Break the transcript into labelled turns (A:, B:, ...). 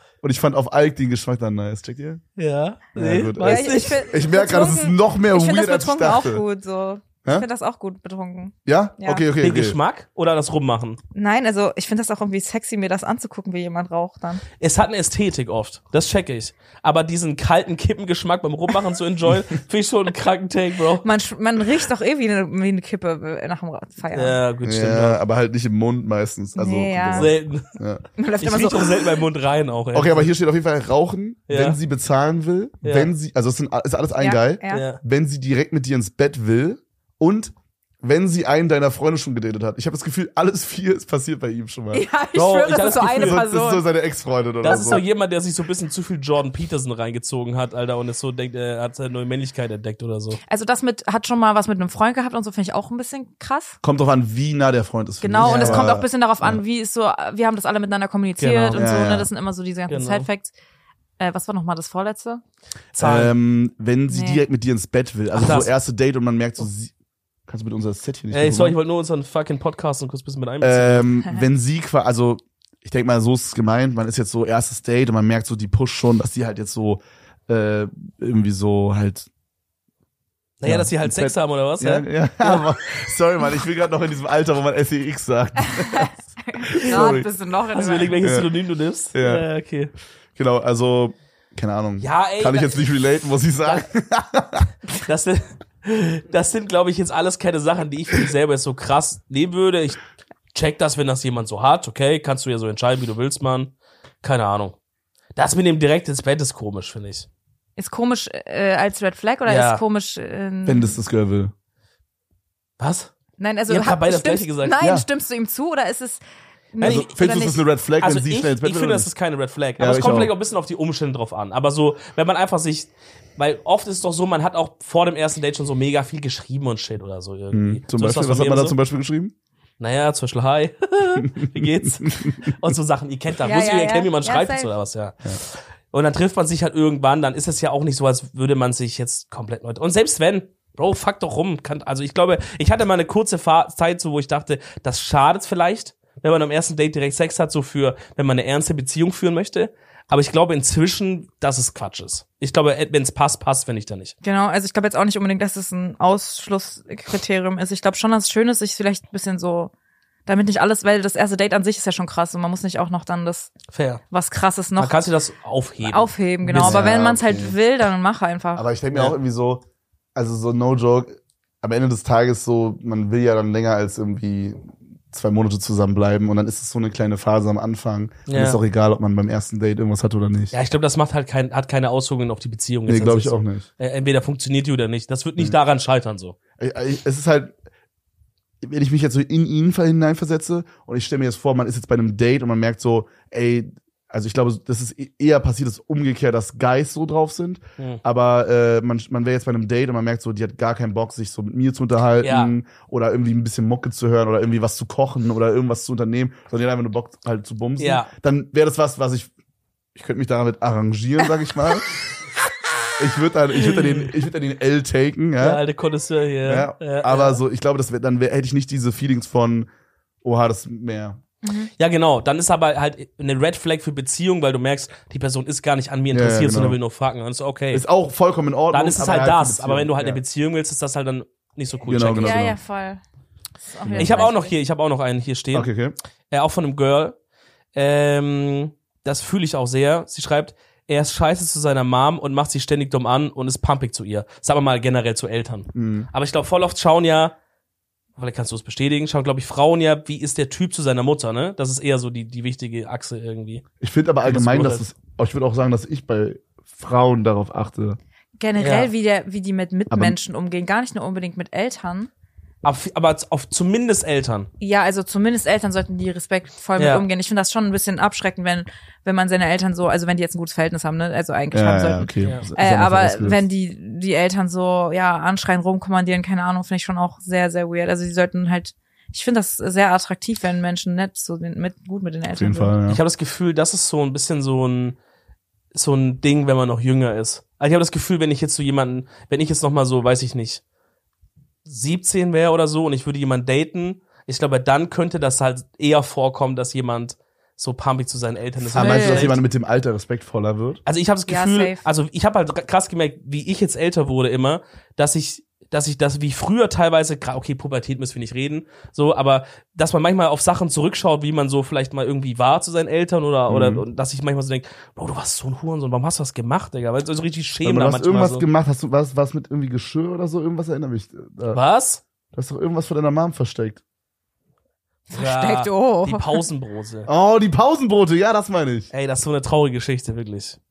A: und ich fand auf Alk den Geschmack dann nice. Checkt ihr?
B: Ja,
A: Ja,
B: nee,
A: gut.
C: Ja,
B: weiß
C: ich,
B: nicht.
C: ich find-
A: Ich merke gerade, es ist
C: betrunken-
A: noch mehr
C: Ich finde
A: weird
C: das
A: als ich
C: betrunken auch
A: dachte.
C: gut, so. Ich
A: Hä?
C: finde das auch gut, betrunken.
A: Ja?
C: Ja.
A: Okay, okay,
B: Den
A: okay.
B: Geschmack oder das Rummachen?
C: Nein, also ich finde das auch irgendwie sexy, mir das anzugucken, wie jemand raucht dann.
B: Es hat eine Ästhetik oft, das check ich. Aber diesen kalten Kippengeschmack beim Rummachen zu enjoyen, finde ich schon einen kranken Take, Bro.
C: Man, sch- man riecht doch eh wie eine, wie eine Kippe äh, nach dem Ra- Feiern.
B: Ja, gut, stimmt.
A: Ja, aber halt nicht im Mund meistens. Also,
C: Nee, ja.
B: Selten.
A: ja.
C: Man läuft
B: Ich
C: immer
B: rieche
C: so.
B: auch selten meinen Mund rein auch, ey.
A: Okay, aber hier steht auf jeden Fall Rauchen,
B: Äh, Ja.
A: wenn sie bezahlen will,
B: Ja.
A: wenn sie, also es sind, ist alles ein Geil,
C: Ja, ja.
B: Ja.
A: wenn sie direkt mit dir ins Bett will und wenn sie einen deiner Freunde schon gedatet hat. Ich habe das Gefühl, alles vier ist passiert bei ihm schon mal.
C: ja, ich
B: Bro,
C: schwöre,
B: ich hab
C: das ist
B: das
C: so eine
B: Gefühl,
A: Das ist so
C: Person.
A: seine Ex-Freundin oder
B: Das ist
A: so.
B: doch jemand, der sich so ein bisschen zu viel Jordan Peterson reingezogen hat, Alter, und ist so denkt, er hat seine neue Männlichkeit entdeckt oder so.
C: Also das mit hat schon mal was mit einem Freund gehabt und so finde ich auch ein bisschen krass.
A: kommt drauf an, wie nah der Freund ist. finde
C: Genau,
A: ich.
C: und es
A: Aber-
C: kommt auch ein bisschen darauf an, wie ist so, äh, wir haben das alle miteinander kommuniziert
B: Genau.
C: und so,
A: Ja, ja.
C: ne? Das sind immer so diese ganzen
B: Genau.
C: Side-Facts. Äh, was war nochmal das vorletzte?
B: Zahlen.
A: Ähm, wenn sie
C: Nee.
A: direkt mit dir ins Bett will, also
B: Ach, das.
A: so erste Date und man merkt so, sie, kannst du mit unser Set hier nicht
B: ey,
A: machen?
B: sorry, ich wollte nur unseren fucking Podcast und kurz ein bisschen mit einbeziehen.
A: ähm, wenn sie quasi, also ich denke mal, so ist es gemeint, man ist jetzt so erstes Date und man merkt so die Push schon, dass die halt jetzt so äh, irgendwie so halt.
B: naja,
A: Äh, ja.
B: dass sie halt Sex haben oder was?
A: Ja,
B: hä?
A: ja, aber, sorry, Mann, ich bin gerade noch in diesem Alter, wo man SEX sagt.
C: Gerade bist du noch in
B: Hast du überlegt, welches
A: Ja.
B: Synonym du nimmst?
A: Ja.
B: ja okay.
A: genau, also, keine Ahnung.
B: Ja, ey.
A: Kann ich
B: da-
A: jetzt nicht relaten, muss ich sagen.
B: Das sind, das sind glaube ich, jetzt alles keine Sachen, die ich für mich selber jetzt so krass nehmen würde. Ich check das, wenn das jemand so hat, okay? Kannst du ja so entscheiden, wie du willst, Mann. Keine Ahnung. Das mit dem direkt ins Bett ist komisch, finde ich.
C: Ist komisch äh, als Red Flag oder
B: Ja.
C: ist komisch äh,
A: Wenn das das Girl will.
B: Was?
C: Nein, also
B: Ihr habt
C: hab-
B: gerade beide das
C: stimmst-
B: Gleiche gesagt.
C: Nein,
A: Ja.
C: stimmst du ihm zu oder ist es nee,
B: Also,
A: Also, findest du, das ist eine Red Flag,
B: Also
A: wenn sie
B: ich,
A: schnell ins Bett
B: ich
A: will
B: finde,
A: oder
B: das ist keine Red Flag.
A: Ja,
B: Aber es
A: ich
B: kommt
A: auch.
B: vielleicht auch ein bisschen auf die Umstände drauf an. Aber so, wenn man einfach sich, weil oft ist es doch so, man hat auch vor dem ersten Date schon so mega viel geschrieben und shit oder so irgendwie.
A: Hm, Zum
B: so ist
A: Beispiel,
B: das
A: was
B: bei
A: hat
B: mir
A: man da
B: so.
A: zum Beispiel geschrieben?
B: Naja, zum Beispiel, hi, wie geht's? Und so Sachen, ihr kennt da,
C: Ja,
B: muss ich
C: ja,
B: wieder erklären,
C: ja.
B: wie man
C: Ja,
B: schreibt
C: safe.
B: jetzt oder was, ja. Und dann trifft man sich halt irgendwann, dann ist es ja auch nicht so, als würde man sich jetzt komplett neu. Und selbst wenn, Bro, fuck doch rum. Kann, also ich glaube, ich hatte mal eine kurze Fa- Zeit, so, wo ich dachte, das schadet vielleicht, wenn man am ersten Date direkt Sex hat, so für, wenn man eine ernste Beziehung führen möchte. Aber ich glaube inzwischen, dass es Quatsch ist. Ich glaube, wenn es passt, passt, wenn nicht, dann nicht.
C: Genau, also ich glaube jetzt auch nicht unbedingt, dass es ein Ausschlusskriterium ist. Ich glaube schon, dass es schön ist, sich vielleicht ein bisschen so, damit nicht alles, weil das erste Date an sich ist ja schon krass und man muss nicht auch noch dann das
B: Fair.
C: was krasses
B: Man
C: noch
B: kann sich das aufheben.
C: aufheben, genau.
B: Bisschen.
C: Aber wenn
A: Ja,
C: man es halt
A: okay.
C: will, dann mach einfach.
A: Aber ich denke mir
B: Ja.
A: auch irgendwie so, also so no joke, am Ende des Tages so, man will ja dann länger als irgendwie zwei Monate zusammenbleiben und dann ist es so eine kleine Phase am Anfang. Dann
B: Ja.
A: ist auch egal, ob man beim ersten Date irgendwas hat oder nicht.
B: Ja, ich glaube, das macht halt kein, hat keine Auswirkungen auf die Beziehung.
A: nee,
B: jetzt
A: glaube ich
B: tatsächlich.
A: auch nicht.
B: Äh, entweder funktioniert die oder nicht. Das wird nicht
A: Mhm.
B: daran scheitern so.
A: Ich, ich, es ist halt, wenn ich mich jetzt so in ihn ver- hineinversetze und ich stelle mir jetzt vor, man ist jetzt bei einem Date und man merkt so, ey, also ich glaube, das ist e- eher passiert, dass umgekehrt, dass Guys so drauf sind,
B: Hm.
A: aber äh, man, man wäre jetzt bei einem Date und man merkt so, die hat gar keinen Bock, sich so mit mir zu unterhalten
B: Ja.
A: oder irgendwie ein bisschen Mucke zu hören oder irgendwie was zu kochen oder irgendwas zu unternehmen, sondern die hat einfach nur Bock halt zu bumsen.
B: Ja.
A: Dann wäre das was, was ich, ich könnte mich damit arrangieren, sag ich mal. ich würde dann, ich würde dann den, ich würde dann den L taken,
B: Der
A: ja.
B: alte Connoisseur hier. Äh,
A: ja,
B: Ja,
A: aber
B: ja.
A: so, ich glaube, das wär, dann wär, hätte ich nicht diese Feelings von, oha, das mehr.
B: ja, genau. Dann ist aber halt eine Red Flag für Beziehung, weil du merkst, die Person ist gar nicht an mir
A: Ja, ja,
B: interessiert, sondern
A: genau.
B: will nur fragen. Dann ist okay.
A: Ist auch vollkommen in Ordnung.
B: dann ist es
A: aber
B: halt
A: für
B: das. Aber
A: Beziehungen,
B: wenn du halt
A: ja.
B: eine Beziehung willst, ist das halt dann nicht so cool.
A: Genau,
B: check ich.
A: genau.
C: ja, ja, voll. Das ist wieder
B: Ich habe auch noch
C: gleich.
B: hier, ich habe auch noch einen hier stehen.
A: Okay, okay.
B: Äh, auch von einem Girl. Ähm, das fühle ich auch sehr. Sie schreibt, er ist scheiße zu seiner Mom und macht sie ständig dumm an und ist pumpig zu ihr. Sagen wir mal generell zu Eltern.
A: Mhm.
B: Aber ich glaube, voll oft schauen ja, vielleicht kannst du es bestätigen, schauen, glaube ich, Frauen ja, wie ist der Typ zu seiner Mutter, ne? Das ist eher so die, die wichtige Achse irgendwie.
A: Ich finde aber
B: Das ist
A: allgemein, dass
B: gut.
A: es, oh, ich würde auch sagen, dass ich bei Frauen darauf achte.
C: Generell,
B: Ja.
C: wie, der, wie die mit Mitmenschen umgehen, gar nicht nur unbedingt mit Eltern.
B: Aber, aber auf zumindest Eltern.
C: Ja, also zumindest Eltern sollten die respektvoll
B: Ja.
C: mit umgehen. Ich finde das schon ein bisschen abschreckend, wenn, wenn man seine Eltern so, also wenn die jetzt ein gutes Verhältnis haben, ne? also eigentlich haben sollten.
A: okay.
B: Ja.
A: Das ist
C: Äh,
A: ja noch
C: aber
A: vorausgesetzt.
C: wenn die, die Eltern so, ja, anschreien, rumkommandieren, keine Ahnung, finde ich schon auch sehr, sehr weird. Also die sollten halt, ich finde das sehr attraktiv, wenn Menschen nett so den, mit, gut mit den Eltern
A: Auf jeden
C: sind.
A: Fall, ja.
B: Ich habe das Gefühl, das ist so ein bisschen so ein so ein Ding, wenn man noch jünger ist. Also ich habe das Gefühl, wenn ich jetzt so jemanden, wenn ich jetzt noch mal so, weiß ich nicht, 17 wäre oder so und ich würde jemanden daten, ich glaube, dann könnte das halt eher vorkommen, dass jemand so pumpig zu seinen Eltern ist.
A: Aber Ah, halt meinst du, dass
C: Welt.
A: jemand mit dem Alter respektvoller wird?
B: Also ich habe das
C: Ja,
B: Gefühl,
C: safe.
B: also ich habe halt krass gemerkt, wie ich jetzt älter wurde immer, dass ich dass ich das wie früher teilweise, gra- okay, Pubertät müssen wir nicht reden, so, aber dass man manchmal auf Sachen zurückschaut, wie man so vielleicht mal irgendwie war zu seinen Eltern oder, oder
A: Mhm.
B: und dass ich manchmal so denke, Bro, du warst so ein Hurensohn, warum hast du das gemacht, Digga? Weil so richtig
A: Weil
B: schämen
A: du
B: da
A: hast
B: manchmal
A: irgendwas
B: so.
A: gemacht, hast du was, was mit irgendwie Geschirr oder so, irgendwas erinnert mich. äh, Da,
B: Was?
A: da hast doch irgendwas von deiner Mom versteckt.
C: Versteckt,
B: ja,
C: oh.
B: Die Pausenbrose.
A: Oh, die Pausenbrote, ja, das meine ich.
B: Ey, das ist so eine traurige Geschichte, wirklich.